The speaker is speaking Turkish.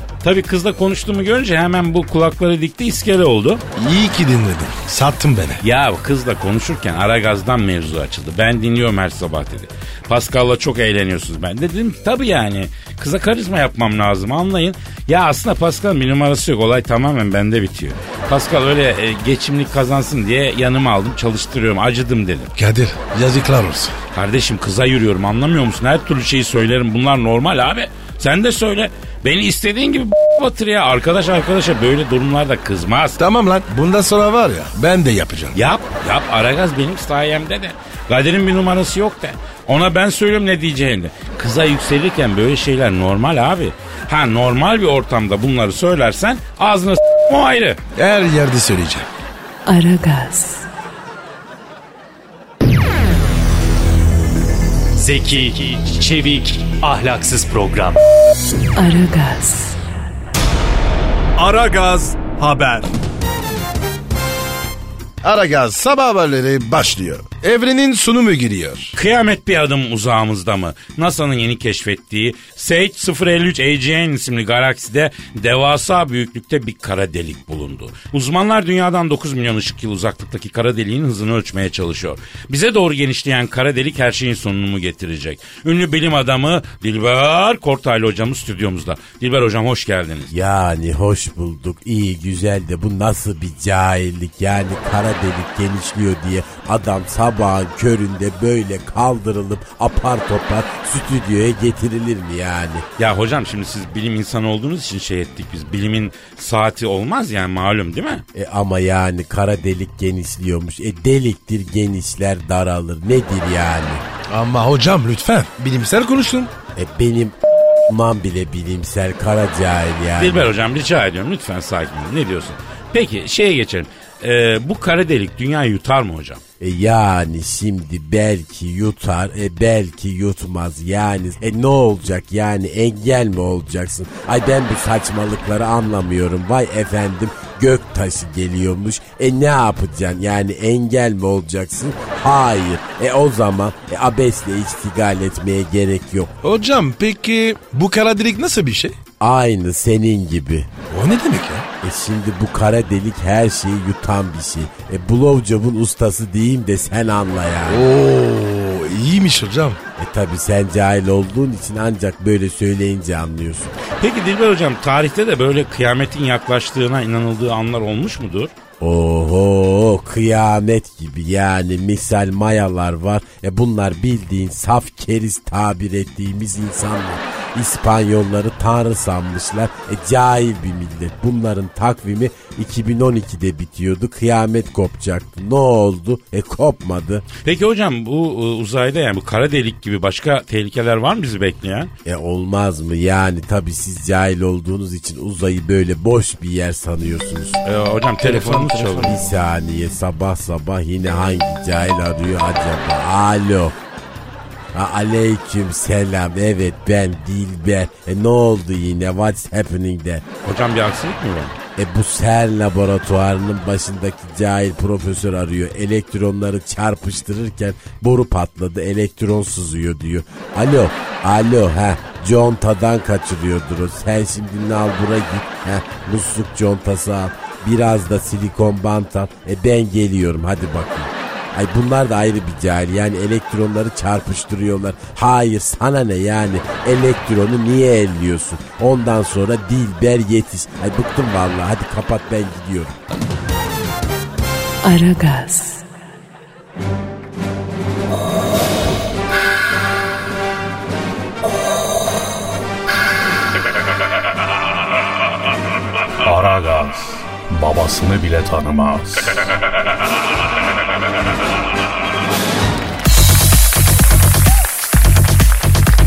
Tabii kızla konuştuğumu görünce hemen bu kulakları dikti iskele oldu. İyi ki dinledin. Sattın beni. Ya kızla konuşurken ara gazdan mevzu açıldı. Ben dinliyorum her sabah dedi. Pascal'la çok eğleniyorsunuz ben. de Dedim ki tabii yani kıza karizma yapmam lazım anlayın. Ya aslında Pascal'ın bir numarası yok. Olay tamamen bende bitiyor. Pascal öyle e, geçimlik kazansın diye yanıma aldım çalıştırıyorum acıdım dedim. Kadir yazıklar olsun. Kardeşim kıza yürüyorum anlamıyor musun? Her türlü şeyi söylerim bunlar normal abi. Sen de söyle. Beni istediğin gibi batır ya. Arkadaş arkadaşa böyle durumlarda kızmaz. Tamam lan bundan sonra var ya ben de yapacağım. Yap yap Aragaz benim sayemde de. Kadir'in bir numarası yok de. Ona ben söylüyorum ne diyeceğini. Kıza yükselirken böyle şeyler normal abi. Ha normal bir ortamda bunları söylersen ağzını s- o ayrı. Her yerde söyleyeceğim. Aragaz, Zeki, çevik, ahlaksız program. Aragaz, Aragaz Haber. Aragaz sabah haberleri başlıyor. Evrenin sunumu giriyor. Kıyamet bir adım uzağımızda mı? NASA'nın yeni keşfettiği Sage 053 AGN isimli galakside devasa büyüklükte bir kara delik bulundu. Uzmanlar dünyadan 9 milyon ışık yılı uzaklıktaki kara deliğin hızını ölçmeye çalışıyor. Bize doğru genişleyen kara delik her şeyin sonunu mu getirecek? Ünlü bilim adamı Dilber Kortaylı hocamız stüdyomuzda. Dilber hocam hoş geldiniz. Yani hoş bulduk iyi güzel de bu nasıl bir cahillik yani kara delik genişliyor diye adam sabahın köründe böyle kaldırılıp apar topar stüdyoya getirilir mi yani? Ya hocam şimdi siz bilim insanı olduğunuz için şey ettik biz. Bilimin saati olmaz yani malum değil mi? E ama yani kara delik genişliyormuş e deliktir genişler daralır nedir yani? Ama hocam lütfen bilimsel konuşun. E benim man bile bilimsel kara cahil yani. Dilber hocam rica ediyorum lütfen sakin olun. Ne diyorsun? Peki şeye geçelim. Ee, bu kara delik dünyayı yutar mı hocam? E yani şimdi belki yutar, e belki yutmaz. Yani e ne olacak yani engel mi olacaksın? Ay ben bu saçmalıkları anlamıyorum. Vay efendim gök taşı geliyormuş. E ne yapacaksın? Yani engel mi olacaksın? Hayır. E o zaman e, abesle iştigal etmeye gerek yok. Hocam peki bu kara delik nasıl bir şey? Aynı senin gibi. O ne demek ya? E şimdi bu kara delik her şeyi yutan bir şey. E blowjob'un ustası diyeyim de sen anla yani. Oo iyiymiş hocam. E tabi sen cahil olduğun için ancak böyle söyleyince anlıyorsun. Peki Dilber hocam tarihte de böyle kıyametin yaklaştığına inanıldığı anlar olmuş mudur? Oho kıyamet gibi yani misal mayalar var. E bunlar bildiğin saf keriz tabir ettiğimiz insanlar. İspanyolları tanrı sanmışlar. E cahil bir millet. Bunların takvimi 2012'de bitiyordu. Kıyamet kopacaktı. Ne oldu? E kopmadı. Peki hocam bu e, uzayda yani bu kara delik gibi başka tehlikeler var mı bizi bekleyen? E olmaz mı? Yani tabi siz cahil olduğunuz için uzayı böyle boş bir yer sanıyorsunuz. Ee, hocam telefonumuz çalıyor. Bir saniye sabah sabah yine hangi cahil arıyor acaba? Alo. Ha, aleyküm selam. Evet ben Dilber. E, ne oldu yine? What's happening de? Hocam bir aksilik mi var? E bu ser laboratuvarının başındaki cahil profesör arıyor. Elektronları çarpıştırırken boru patladı. Elektron sızıyor diyor. Alo. Alo ha. Contadan kaçırıyordur o. Sen şimdi al bura git. Ha. Musluk contası al. Biraz da silikon bant al. E ben geliyorum hadi bakayım. Ay bunlar da ayrı bir cahil yani elektronları çarpıştırıyorlar. Hayır sana ne yani elektronu niye elliyorsun? Ondan sonra Dilber yetiş. Ay bıktım vallahi hadi kapat ben gidiyorum. Aragaz, Aragaz babasını bile tanımaz.